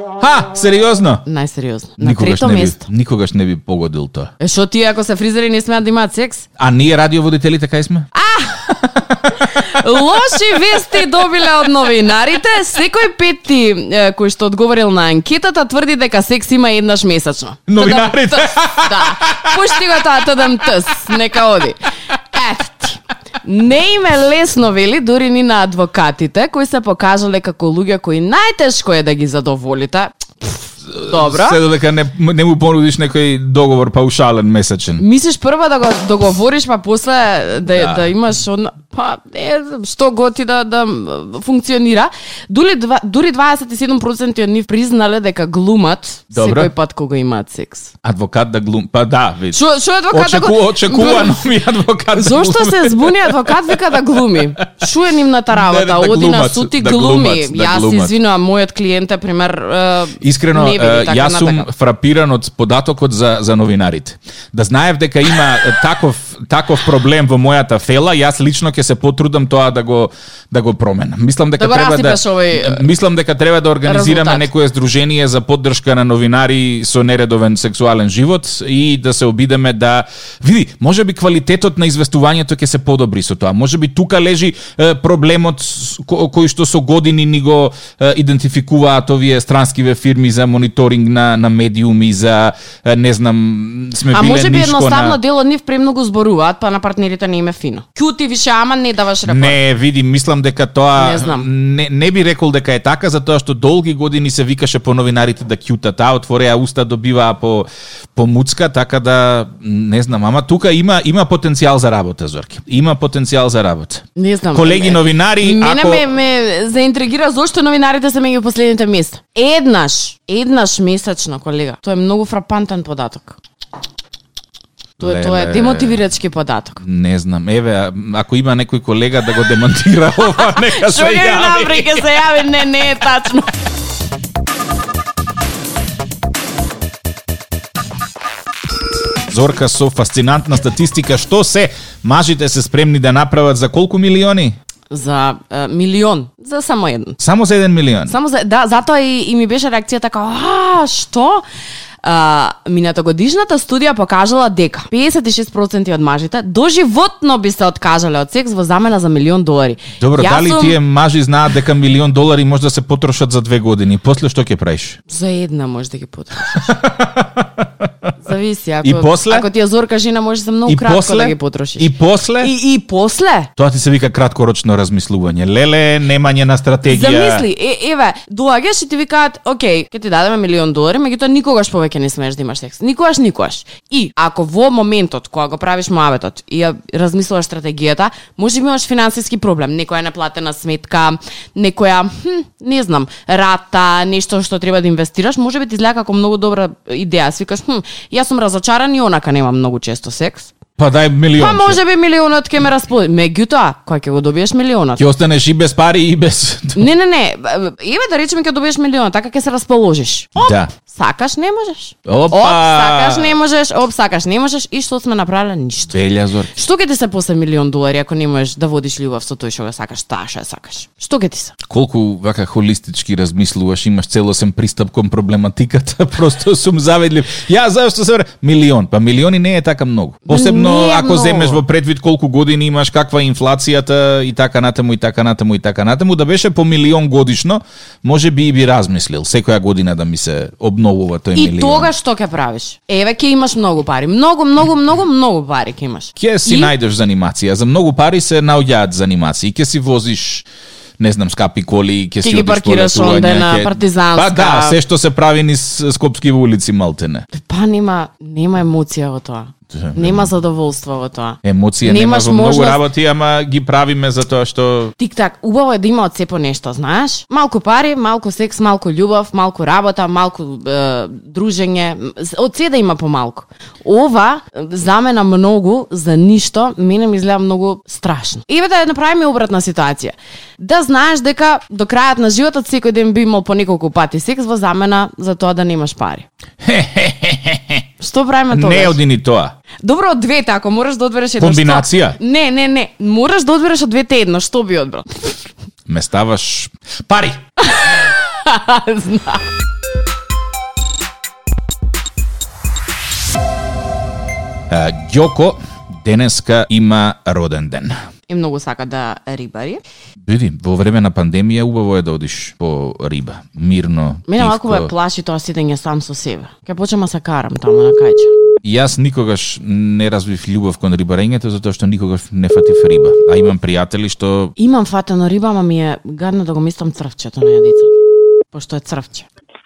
Ха, сериозно? најсериозно. На Никогаш трето не би, место. никогаш не би погодил тоа. Е што тие ако се фризери не смеат да имаат секс? А ние радиоводителите кај сме? Лоши вести добиле од новинарите. Секој пети е, кој што одговорил на анкетата тврди дека секс има еднаш месечно. Новинарите. Тдам-тс, Да. Пушти го тоа тадам тс, нека оди. Ефт. Не им е лесно, вели, дури ни на адвокатите, кои се покажале како луѓе кои најтешко е да ги задоволите. Пф, Добро. Се додека не, не му понудиш некој договор паушален месечен. Мислиш прво да го договориш, па после да, Да. да, да имаш он... па е, што готи да да функционира. Дури два, дури 27% од нив признале дека глумат Добро. секој пат кога имаат секс. Адвокат да глум... Па да, види. Што што е адвокат да Очеку, го- очекувано ми е адвокат да Зошто глуми. се збуни адвокат вика да глуми? Шо е нивната Не, не, да работа? Оди на глумат, суд и да глуми. глумат, да Јас глумат. извинувам, мојот клиент е пример е, Искрено, не биде е, така јас сум натака. фрапиран од податокот за за новинарите. Да знаев дека има е, таков таков проблем во мојата фела, јас лично ќе се потрудам тоа да го да го променам. Мислам дека Да го треба да расипеш овој, е, мислам дека треба да организираме резултат. некое здружение за поддршка на новинари со нередовен сексуален живот и да се обидеме да види, можеби квалитетот на известувањето ќе се подобри со тоа. Можеби тука лежи е, проблемот с- ко- кој што со години ни го е, идентификуваат овие странскиве фирми за мониторинг на на медиуми за е, не знам сме А биле може би нишко едноставно на... дел од нив премногу зборуваат, па на партнерите не им е фино. Кјути више, ама не даваш репорт. Не, види, мислам дека тоа Не знам. не, не би рекол дека е така затоа што долги години се викаше по новинарите да кјутат, а отвореа уста добиваа по по муцка, така да не знам, ама тука има има потенцијал за работа, Зорки. Има потенцијал за работа. Не знам. Колеги новинари, Мене ако- ме, ме заинтригира зошто новинарите се меѓу последните места. Еднаш, еднаш месечно, колега. Тоа е многу фрапантен податок. Тоа е, тоа е Леле. демотивирачки податок. Не знам, еве, а- ако има некој колега да го демонтира ова, нека се Што ќе направи, јави. ќе се јави, не, не е тачно. Зорка со фасцинантна статистика, што се мажите се спремни да направат за колку милиони? За е, милион, за само еден. Само за еден милион. Само за, да, затоа и, и ми беше реакцијата како, а, што? А, минатогодишната студија покажала дека 56% од мажите доживотно би се откажале од секс во замена за милион долари. Добро, Јас дали сум тие мажи знаат дека милион долари може да се потрошат за две години? После што ќе правиш? За една може да ги потрошиш. Зависи, ако, И после? ако ти е зорка жена, може за многу И кратко после? да ги потрошиш. И после? И... и, и после? Тоа ти се вика краткорочно размислување. Леле, немање на стратегија. Замисли, е, еве, доаѓаш и ти викаат, окей, ќе ти дадеме милион долари, меѓутоа никогаш повеќе не смееш да имаш секс. Никогаш, никогаш. И ако во моментот кога го правиш муабетот и ја размислуваш стратегијата, може би имаш финансиски проблем, некоја неплатена сметка, некоја, хм, не знам, рата, нешто што треба да инвестираш, може би ти излега како многу добра идеја. Свикаш, хм, јас сум разочаран и онака немам многу често секс. Па дај милион. Па може би милионот ќе ме расплоди. Меѓутоа, кога ќе го добиеш милионот? Ќе останеш и без пари и без... Не, не, не. Еве да речеме ќе добиеш милион, така ќе се расположиш. Оп, Да. сакаш, не можеш. Опа! Оп, сакаш, не можеш. Оп, сакаш, не можеш. И што сме направиле? Ништо. Велја, Зор. Што ќе ти се после милион долари ако не можеш да водиш љубов со тој што го сакаш, таа што ја сакаш? Што ќе ти се? Колку вака холистички размислуваш, имаш целосен пристап кон проблематиката, просто сум заведлив. Ја зашто се вра- милион, па милиони не е така многу. Посебно не е ако многу. земеш во предвид колку години имаш, каква е инфлацијата и така натаму и така натаму и така натаму, да беше по милион годишно, може би и би размислил секоја година да ми се обновува тој И милион. тогаш што ќе правиш? Еве ќе имаш многу пари. Многу, многу, многу, многу пари ќе имаш. Ке си И- најдеш занимација, за многу пари се наоѓаат занимации, ке си возиш не знам, скапи коли, ќе Ќе си ги одиш паркираш полетување, онде на ќе- Партизанска. Па да, се што се прави низ Скопски улици Малтене. Па нема, нема емоција во тоа. Нема задоволство во тоа. Да, Емоција нема Немаш во многу можност- работи, ама ги правиме за тоа што Тик-так, убаво е да има од се по нешто, знаеш? Малку пари, малку секс, малку љубов, малку работа, малку е, дружење, м, с- од се да има помалку. Ова е, замена многу за ништо, мене ми изгледа многу страшно. Еве да ја направиме обратна ситуација. Да знаеш дека до крајот на животот секој ден би имал по неколку пати секс во замена за тоа да немаш пари. Што правиме тоа? не оди ни тоа. Добро од двете, ако мораш да одбереш едно. Комбинација? Што... Не, не, не. Мораш да одбереш од двете едно, што би одбрал? Ме ставаш пари. Знам. А, Ѓоко денеска има роден ден. и многу сака да рибари. Биди, во време на пандемија убаво е да одиш по риба, мирно. Мене тивко. малку ме плаши тоа сидење сам со себе. Ке почнам да се карам таму на кајче. Јас никогаш не развив љубов кон рибарењето затоа што никогаш не фатив риба. А имам пријатели што Имам фатено риба, ама ми е гадно да го мислам црвчето на јадицата. Пошто е црвче.